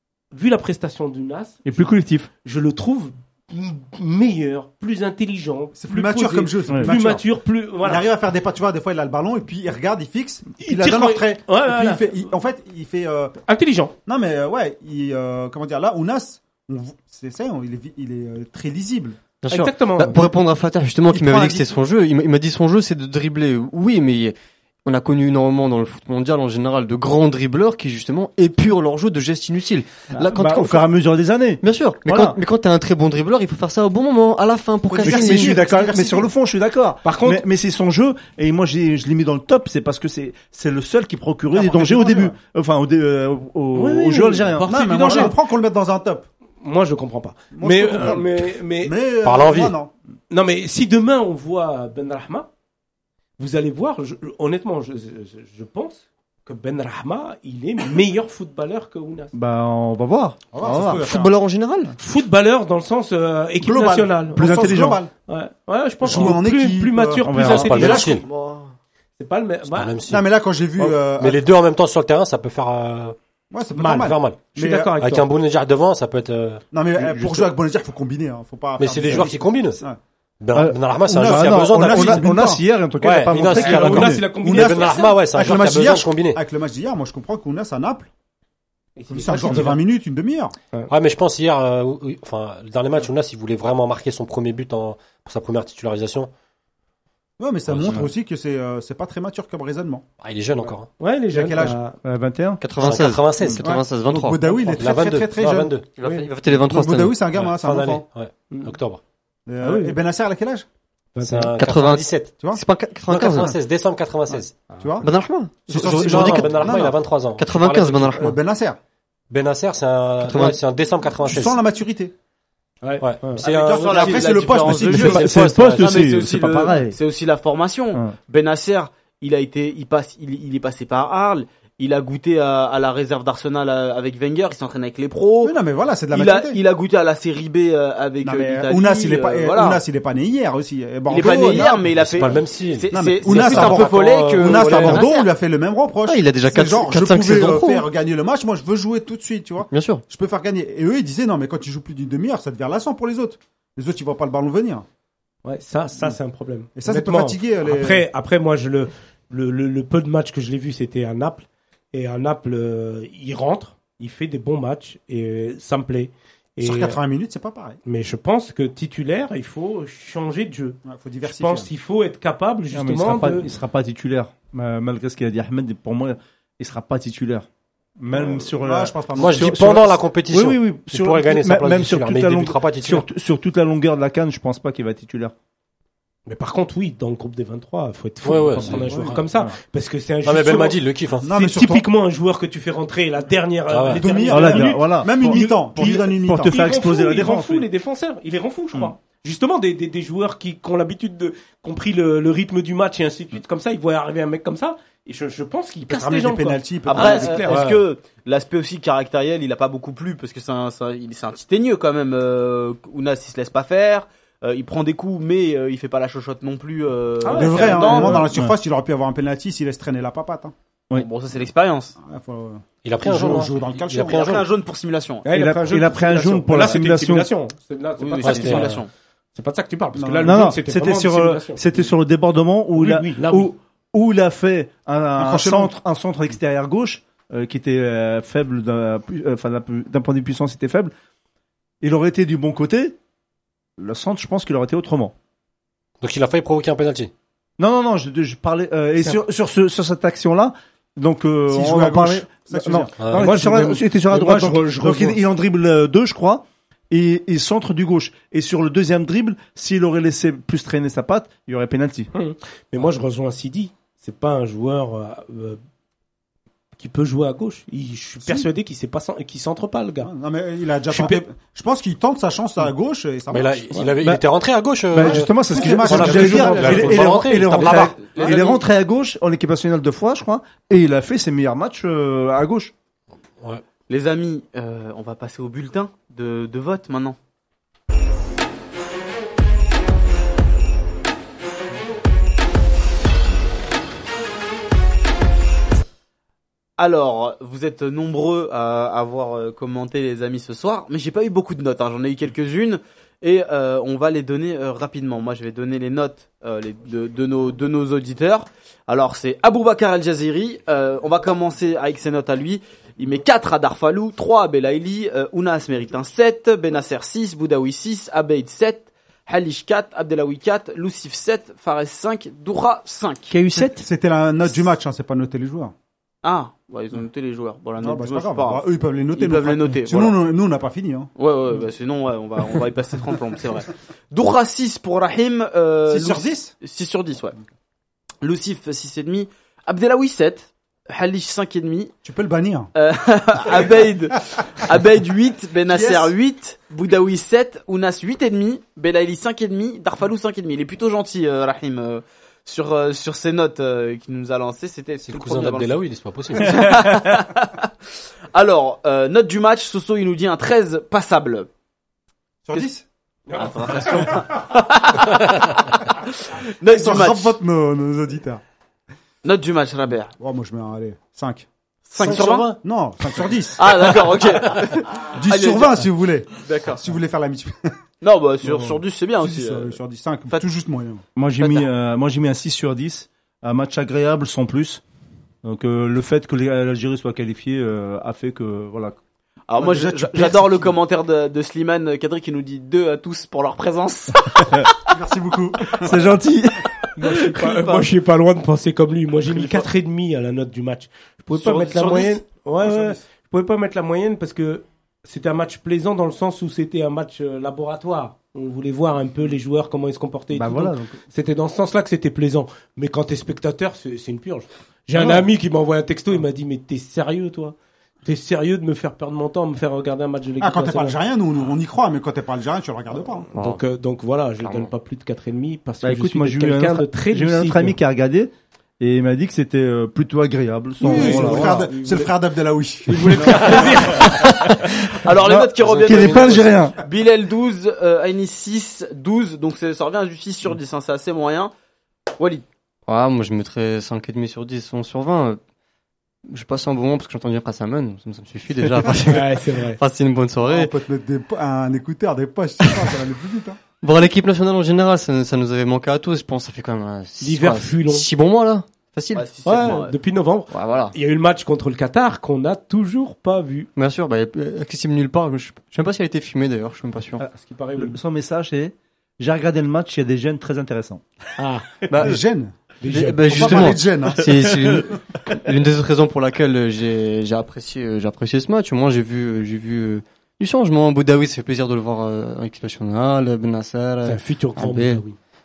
vu la prestation du Nas, Il est plus collectif. je le trouve m- meilleur, plus intelligent, C'est plus mature posé, comme jeu. c'est Ouais. plus mature, plus Il voilà. arrive à faire des pas, tu vois, des fois il a le ballon et puis il regarde, il fixe, il, a tire donne un quand- retrait. Ouais, Et puis, voilà. il fait, il- en fait, il fait. euh, Intelligent. non mais euh, ouais, il, euh, comment dire là, Ounas, on v- c'est ça, on- il est, vi- il est euh, très lisible. Bien sûr. Exactement. Bah, pour répondre à Fatah, justement, Il qui m'avait prend dit que la c'était son jeu, il m'a- il m'a dit son jeu, c'est de dribbler. Oui, mais on a connu énormément dans le foot mondial, en général, de grands dribbleurs qui, justement, épurent leur jeu de gestes inutiles. Là, quand, Bah, quand- au fur et à mesure des années. bien sûr, mais Voilà. quand, mais quand t'as un très bon dribbleur, il faut faire ça au bon moment, à la fin, pour Mais, Faut casser diversifier. mais je suis une- d'accord. diversité. Mais sur le fond, je suis d'accord. Par contre, mais, mais c'est son jeu et moi j'ai- je l'ai mis dans le top, c'est parce que c'est c'est le seul qui procurait Ah, des bon, dangers au c'est début, bon, enfin au, dé- euh, au, au- Oui, oui, au jeu oui. algérien. Par- Non, c'est mais du moi danger. je comprends qu'on le mette dans un top. moi je comprends pas. Moi, je mais, peux comprendre. euh, mais mais mais euh, Par l'envie. moi, non. Non, mais si demain on voit Ben Rahma, vous allez voir, je- honnêtement, je, je, je pense que Ben Rahma, il est meilleur footballeur que Ounas. Bah on va voir. On va voir, ça se trouve, il va faire un- Footballeur en général Footballeur dans le sens euh, équipe Global. nationale. Plus dans le sens intelligent. global. Ouais, ouais, je pense Jouer en plus, équipe, plus mature, euh, on plus verra. c'est pas le intelligent. même style. Ah, C'est pas le même. Pas bah, le même style. Non mais là quand j'ai vu, Oh. euh, Mais les deux en même temps sur le terrain, ça peut faire euh, ouais, c'est pas Mal. mal. faire mal. je suis mais, euh, d'accord avec, Avec toi. un Bounedjah devant, ça peut être. euh, Non mais euh, Juste- pour jouer avec Bonadir, faut combiner, hein, faut pas. Mais faire c'est des des- joueurs qui combinent. Ouais. Ben Euh, Ben Arma, c'est un Ounas, joueur qui a non, besoin Ounas, on, d'un a, combine on a pas. hier en tout cas, il a Ouais, pas Ounas, montré il qu'il a a Ounas, Ounas, combiné. il a combiné Ounas, avec Ben Arma, ouais, c'est un Avec le joueur qui a match besoin d'hier, de combiner. Avec le match d'hier, moi je comprends qu'Ounas à Naples, Et c'est c'est un pas joueur qu'il de va- 20 minutes, une demi-heure. Ouais, mais je pense hier, euh, ou- ou- enfin, dans les matchs, Ounas, il voulait vraiment marquer son premier but en, pour sa première titularisation. Ouais, mais ça Ouais, montre c'est- aussi que c'est euh, c'est pas très mature comme raisonnement. Ah, il est jeune encore. hein. Ouais, les Il a jeunes. quel âge bah, Euh, 21. 96. 96, 96, Donc 23. Boudaoui, Ah il est Il très a très 22. très très Non, jeune. 22. Il va, il va fêter les 23 Donc cette année. Boudaoui, c'est un gamin, c'est Fin un d'année, enfant. Ah, ouais, Mm. octobre. Euh, Ah oui. Et Benacer, à quel âge C'est un 97. 97. C'est pas Non, 95. hein. 96, décembre 96. Tu vois Ben Arma C'est j'aurais- sorti- j'aurais Non, dit non, quatre- Ben Arma, non, non. il a 23 ans. 95 Ben Euh, Arma. Benacer, Benasser, Ben c'est un, 80. ouais, c'est un décembre tu 96. sens la maturité. ouais. Ouais. Ouais. Ah, C'est mais un, tu vois, sur la- Après, la c'est le poste différence aussi, de mais jeu. C'est pas- c'est le poste Non, mais c'est aussi, aussi c'est pas le- pareil. C'est aussi la formation. Ouais. Benasser, il a été, il passe, il, il est passé par Arles. Il a goûté à, à la réserve d'Arsenal euh, avec Wenger. Il s'entraîne avec les pros. Oui, non, mais voilà, c'est de la il a, maturité. il a goûté à la série B euh, avec Non, euh, mais l'Italie. Ounas, il est pas, euh, eh, voilà. Ounas, il est pas né hier aussi. Eh, il est Bordeaux, pas né non. hier, mais il a fait. c'est pas le même style. C'est Non, mais c'est- Ounas, c'est plus à un peu Bordeaux- follet que. Ounas à Benasser. Bordeaux, on lui a fait le même reproche. Ah, il a déjà C'est 4 genre, je 5 pouvais saisons euh, pro. hein. faire gagner le match. Moi, je veux jouer tout de suite, tu vois. Bien sûr. Je peux faire gagner. Et eux, ils disaient non, mais quand tu joues plus d'une demi-heure, ça devient lassant pour les autres. Les autres, ils voient pas le ballon venir. Ouais, ça, ça c'est un problème. Et ça, c'est pas Honnêtement, fatigué. les- Après, après, moi, je le, le, le, le peu de matchs que je l'ai vu, c'était à Naples. Et à Naples, euh, il rentre, il fait des bons matchs et euh, ça me plaît. Et, euh, Sur 80 minutes, c'est pas pareil. mais je pense que titulaire, il faut changer de jeu. Ouais, faut Je diversifier. pense qu'il faut être capable Non, mais il sera justement pas, de. il sera pas titulaire. Ma- Malgré ce qu'il a dit Ahmed, pour moi, il sera pas titulaire. Euh, Même ah, sur la, Ouais, je pense pas. Moi, je Sur- dis sur pendant la- la Oui, compétition. oui, oui. Il pourrait gagner sa même- place même de sur titulaire, toute la mais il longue- débutera pas sur, titulaire. sur toute la longueur de la canne, je pense pas qu'il va être titulaire. Mais par contre, oui, dans le groupe des 23, il faut être fou Ouais, ouais, pour prendre c'est- un joueur ouais. comme ça. Parce que c'est un Non, mais joueur. Belmadi, il le kiffe, hein. Non, mais c'est surtout- typiquement un joueur que tu fais rentrer la dernière. Ah ouais. les Demi- Oh dernières Voilà, minutes. minute, voilà. Même une Pour- mi-temps. pour- Pour lui donner une pour mi-temps. te faire Il rend exploser fou, la il rend défense, fou oui. les défenseurs. Il les rend fous, je crois. Justement, des, des, des joueurs qui, qui ont l'habitude de, compris le, le rythme du match et ainsi de suite, comme ça, ils voient arriver un mec comme ça, et je, je pense qu'il Il peut te casse les ramener gens. des quoi. pénaltys. il peut te Après, ramener- c'est euh, clair, est-ce ouais. que l'aspect aussi caractériel, il a pas beaucoup plu parce que c'est un, c'est un- il- c'est un titaigneux quand même. Euh, Ounas, il se laisse pas faire. Euh, il prend des coups, mais euh, il fait pas la chochotte non plus. Euh, Ah ouais, De c'est vrai, hein, longtemps. au moment, dans la ouais. surface, il aurait pu avoir un penalty s'il laisse traîner la papate. Hein. oui. Bon, ça c'est l'expérience. Ouais, faut- Il a pris un hein. Il joue- jaune. joue dans le Il a calcio. pris Il un a pris un jaune. jaune pour simulation. Ouais, Il a- il a pris un jaune pour la Là, c'était une simulation. simulation. Là, c'est Oui, pas oui, c'est ça que une tu c'était- parles. simulation. C'est pas de ça que tu parles. Parce que Non, là, le Non, jaune, non, c'était c'était vraiment sur, une euh, simulation. c'était sur le débordement où, Oui, il a, oui, là, où, oui. où il a fait un, un franchement. centre, un centre extérieur gauche euh, qui était euh, faible, d'un pu- euh, enfin, d'un pu- d'un point de vue puissance, c'était faible. Il aurait été du bon côté. Le centre, je pense qu'il aurait été autrement. Donc il a failli provoquer un penalty. Non, non, non, je, je parlais. euh, et C'est sur, sur, ce, sur cette action-là, donc euh, S'il on jouait à en parlait. gauche, c'est ça que tu veux non, dire. Ah, non, il ouais. était sur la, il était sur la mais droite. moi, je donc, re- je donc il, revois. il en dribble euh, deux, je crois, et il centre du gauche. Et sur le deuxième dribble, s'il aurait laissé plus traîner sa patte, il y aurait penalty. Mais moi, je rejoins Sidi. C'est pas un joueur euh, euh, qui peut jouer à gauche. Il- je suis persuadé qu'il sait pas cen- qu'il centre pas le gars. Non, mais il a déjà Je suis tenté. Je pense qu'il tente sa chance à gauche et ça Mais là, marche. il, avait, il Bah- était rentré à gauche. euh, Ben, justement, c'est ce que c'est j'ai- dommage, c'est ce que il a j'allais fait dire. jouer, il a Il est- fait il est jouer. rentré- il est Tape la rentré à- barre. il est rentré à gauche en équipe nationale deux fois, je crois, et il a fait ses meilleurs matchs euh, à gauche. Les amis, euh, on va passer au bulletin de, de vote maintenant. Alors, vous êtes nombreux à avoir euh, commenté les amis ce soir, mais j'ai pas eu beaucoup de notes, hein. j'en ai eu quelques-unes et euh, on va les donner euh, rapidement. Moi, je vais donner les notes euh, les- de, de nos, de nos auditeurs. Alors, c'est Aboubacar El Jaziri, Euh, on va commencer avec ses notes à lui. Il met 4 à Darfalou, 3 à Belaïli, euh, Ounas mérite un 7, Benasser 6, Boudaoui 6, Abeid 7, Halish 4, Abdelawi 4, Lucif 7, Fares 5, Doura 5. Qui a eu 7 C'était la note du match, hein, c'est pas noter les joueurs. Ah, ouais, ils ont noté les joueurs. Bon, la Non, note bah, du c'est pas match, grave. c'est pas grave. Bah, eux, ils peuvent les noter. Ils nous, peuvent après. les noter, Sinon, voilà. nous, nous, on n'a pas fini. Hein. Ouais, ouais, bah, sinon, ouais, on va, on va y passer 30 plombes, c'est vrai. Doura 6 pour Rahim. Euh, 6 sur Lous- 10 6 sur 10, ouais. Lucif 6,5, Abdelawi 7, Halish 5,5, Tu peux le bannir. Abeid, Abeid 8, Benasser Yes. 8, Boudaoui 7, Ounas 8,5, Belaïli 5,5, Darfalou 5,5. Il est plutôt gentil, euh, Rahim, euh, sur, euh, sur ses notes euh, qu'il nous a lancées. C'était C'est le le cousin premier à balancer. d'Abdelaoui, c'est pas possible. Alors, euh, note du match, Soso, il nous dit un 13 passable. Ah, Sur 10 Attends, attention. note, Ils sont du match. vote nos, nos auditeurs. note du match, Rabert. Oh, moi, je mets un, allez, 5. 5 sur 20 Non, 5 sur 10. Ah, d'accord, ok. 10 allez, sur allez. 20, si vous voulez. D'accord. Si vous voulez faire la multiplication. Non, bah, sur, Ah, Non. sur 10, c'est bien Si, aussi. sur, euh. sur 10, 5, pas- tout juste moyen. Moi j'ai Tata. mis, euh, moi j'ai mis un 6 sur 10, un match agréable sans plus. Donc euh, le fait que les- l'Algérie soit qualifiée euh, a fait que voilà. Alors Ouais, moi déjà, je- tu je- perds, j'adore c'est le qui commentaire de, de Slimane Kadri qui nous dit deux à tous pour leur présence. Merci beaucoup. C'est gentil. Moi, je suis pas, pas. moi, je suis pas loin de penser comme lui. Moi, j'ai mis 4,5 à la note du match. Je pouvais Sur- pas mettre la sur dix moyenne. Ouais, Sur ouais. 10. Je pouvais pas mettre la moyenne parce que c'était un match plaisant dans le sens où c'était un match euh, laboratoire. On voulait voir un peu les joueurs, comment ils se comportaient. et Bah tout. voilà. Donc, donc. C'était dans ce sens-là que c'était plaisant. Mais quand t'es spectateur, c'est c'est une purge. J'ai un ami qui m'a envoyé un texto, il m'a dit, mais t'es sérieux, toi? T'es sérieux de me faire perdre mon temps, me faire regarder un match de l'équipe Ah, quand t'es pas nationale algérien, nous, nous, on y croit, mais quand t'es pas algérien, tu le regardes pas. hein. Donc, euh, donc voilà, je ne Pardon. donne pas plus de 4,5 parce que Bah, je écoute, suis moi j'ai eu un quelqu'un de autre, très j'ai eu un autre lucide. ami qui a regardé et il m'a dit que c'était euh, plutôt agréable. sans- Oui, c'est voilà, le voilà. frère de- c'est le frère d'Abdelaoui. Alors les Non, notes qui Qui reviennent. euh, n'est pas algérien. Bilal 12, euh, Aini 6, 12, donc c'est- ça revient à du 6 sur 10, hein, c'est assez moyen. Wally. Ouais, Ah, moi je mettrais 5,5 sur 10, 11 sur 20. Je passe un bon moment parce que j'entends dire Kassaman, ça, me- ça me suffit déjà à passer, Ouais, c'est vrai. passer une bonne soirée. On peut te mettre des po- un écouteur, des poches, je sais pas, ça va aller plus vite. Hein. Bon, l'équipe nationale en général, ça, ça nous avait manqué à tous, je pense, ça fait quand même euh, 6 L'hiver fut long. bons mois là, facile. Ouais, Ouais, six, sept Ouais, mois, ouais. depuis novembre. voilà. Il y a eu le match contre le Qatar qu'on n'a toujours pas vu. Bien sûr, bah, euh, accessible nulle part, je je sais même pas si elle a été filmée d'ailleurs, je suis même pas sûr. Ah. Ce qui paraît. Le- Son message est j'ai regardé le match, il y a des jeunes très intéressants. Ah, Bah, Les gènes. j'ai- déjà. bah, On va justement, parler de gènes. Hein. c'est c'est l'une l'une des autres raisons pour laquelle euh, j'ai j'ai apprécié euh, j'ai apprécié ce match. Au moins j'ai vu euh, j'ai vu euh, du changement. Boudaoui, ah ça fait plaisir de le voir euh, en équipe nationale. Benasser, C'est euh, un futur grand Ah, mais- Boudaoui.